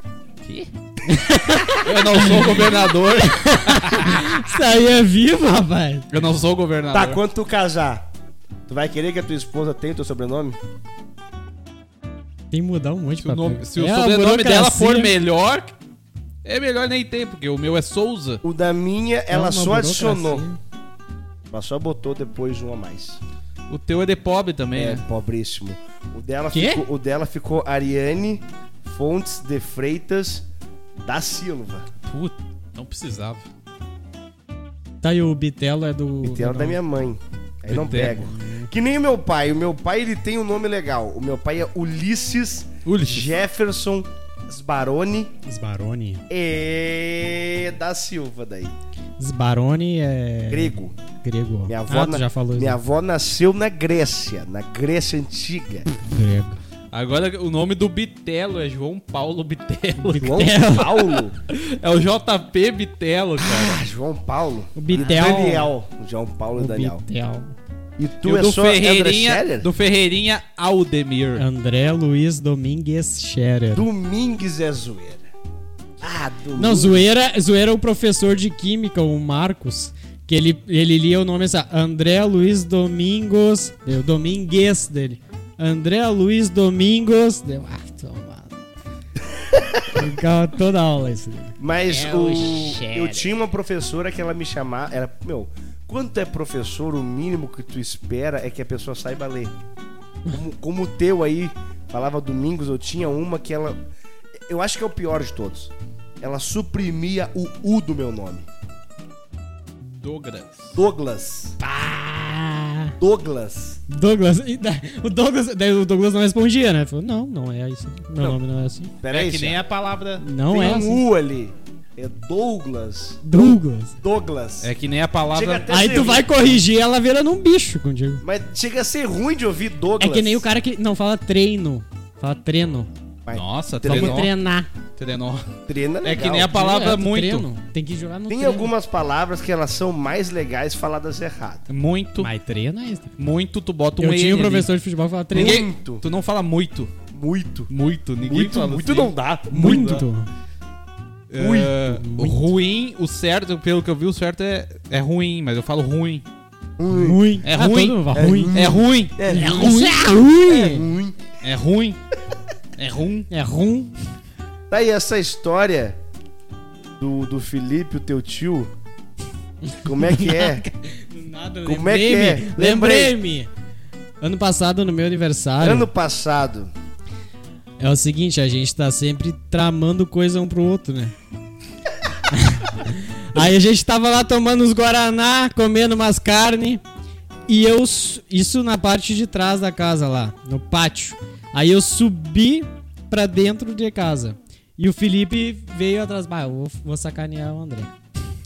Que? Eu não sou governador. Isso aí é vivo, rapaz. Eu não sou Tá, governador. quando tu casar, tu vai querer que a tua esposa tenha o teu sobrenome? Tem que mudar um monte de Se o, papel. nome- se o É a sobrenome dela for burocracia. melhor, é melhor nem ter, porque o meu é Souza. O da minha, É ela uma só adicionou. assim. burocracia. Ela só botou depois um a mais. O teu é de pobre também, É, né? pobríssimo. O dela, Quê? ficou, o dela ficou Ariane Fontes de Freitas da Silva. Puta, não precisava. Tá, e o Bitelo é do. E tem ela do- da minha mãe. Aí não pega. Piteco. Que nem o meu pai. O meu pai, ele tem um nome legal. O meu pai é Ulisses Ulisses. Jefferson Sbaroni Sbaroni. e da Silva daí. Sbaroni é. Grego. Grego. Minha avó, ah, tu na- já falou minha isso. avó nasceu na Grécia, na Grécia antiga. Grego. Agora o nome do Bitelo é João Paulo Bitelo. João Bitelo. Paulo. É o JP Bitelo, cara. Ah, João Paulo. O Bitel. E Daniel. João Paulo e O Daniel. Bitel. E E tu o é do só É. Ferreirinha, Ferreirinha do Ferreirinha Aldemir. André Luiz Domingues Scherer. Domingues é zoeira. Ah, Domingues. Não, zoeira, zoeira é o professor de química, o Marcos, que ele, ele lia o nome assim, André Luiz Domingos, deu Domingues dele. André Luiz Domingos, deu, ah, tomado. Ficava toda aula isso. daí. Mas É o, o eu Scherer. tinha uma professora que ela me chamava. Era, meu, quando tu é professor, o mínimo que tu espera é que a pessoa saiba ler. Como, como o teu aí, falava domingos, eu tinha uma que ela. Eu acho que é o pior de todos. Ela suprimia o U do meu nome. Douglas. Douglas. Pá! Douglas. Douglas, e da- o Douglas, daí o Douglas não respondia, né? Falou, não, não é isso. Meu Não. nome não é assim. Pera aí, é que nem Thiago. a palavra. Não Tem é um assim. U ali. É Douglas. Douglas. Douglas. É que nem a Chega palavra. até- Aí tu vai corrigir, ela vira num bicho contigo. Mas chega a ser ruim de ouvir É Douglas. que nem o cara que não fala treino, fala treino. Mas Nossa, Vamos Trenó. treinar. Trenó. treina É que legal. nem a palavra Direto, muito. treino. Tem que jogar no Tem treino. algumas palavras que elas são mais legais faladas errado. Muito. Mas treino é isso. Muito, tu bota um Eu tinha um N ali. professor de futebol que falava treino. Ninguém, Muito. Tu não fala muito. Muito. Muito. Ninguém Muito, fala muito assim. não dá. Muito. É, o Ruim, o certo, pelo que eu vi, o certo é, é ruim, mas eu falo ruim. Ruim. É Ah, ruim. todo mundo fala ruim. É ruim. É É ruim. ruim. É ruim. ruim. É ruim. É ruim. É ruim. Daí Tá essa história do, do Felipe, o teu tio. Como é que é? Nada, Como é que é? lembrei-me, Lembrei-me. Ano passado, no meu aniversário, Ano passado. é o seguinte, a gente tá sempre tramando coisa um pro outro, né? Aí a gente tava lá tomando uns Guaraná, comendo umas carnes. E eu. Isso na parte de trás da casa lá, no pátio. Aí eu subi pra dentro de casa. E o Felipe veio atrás. Bah, eu vou, vou sacanear o André.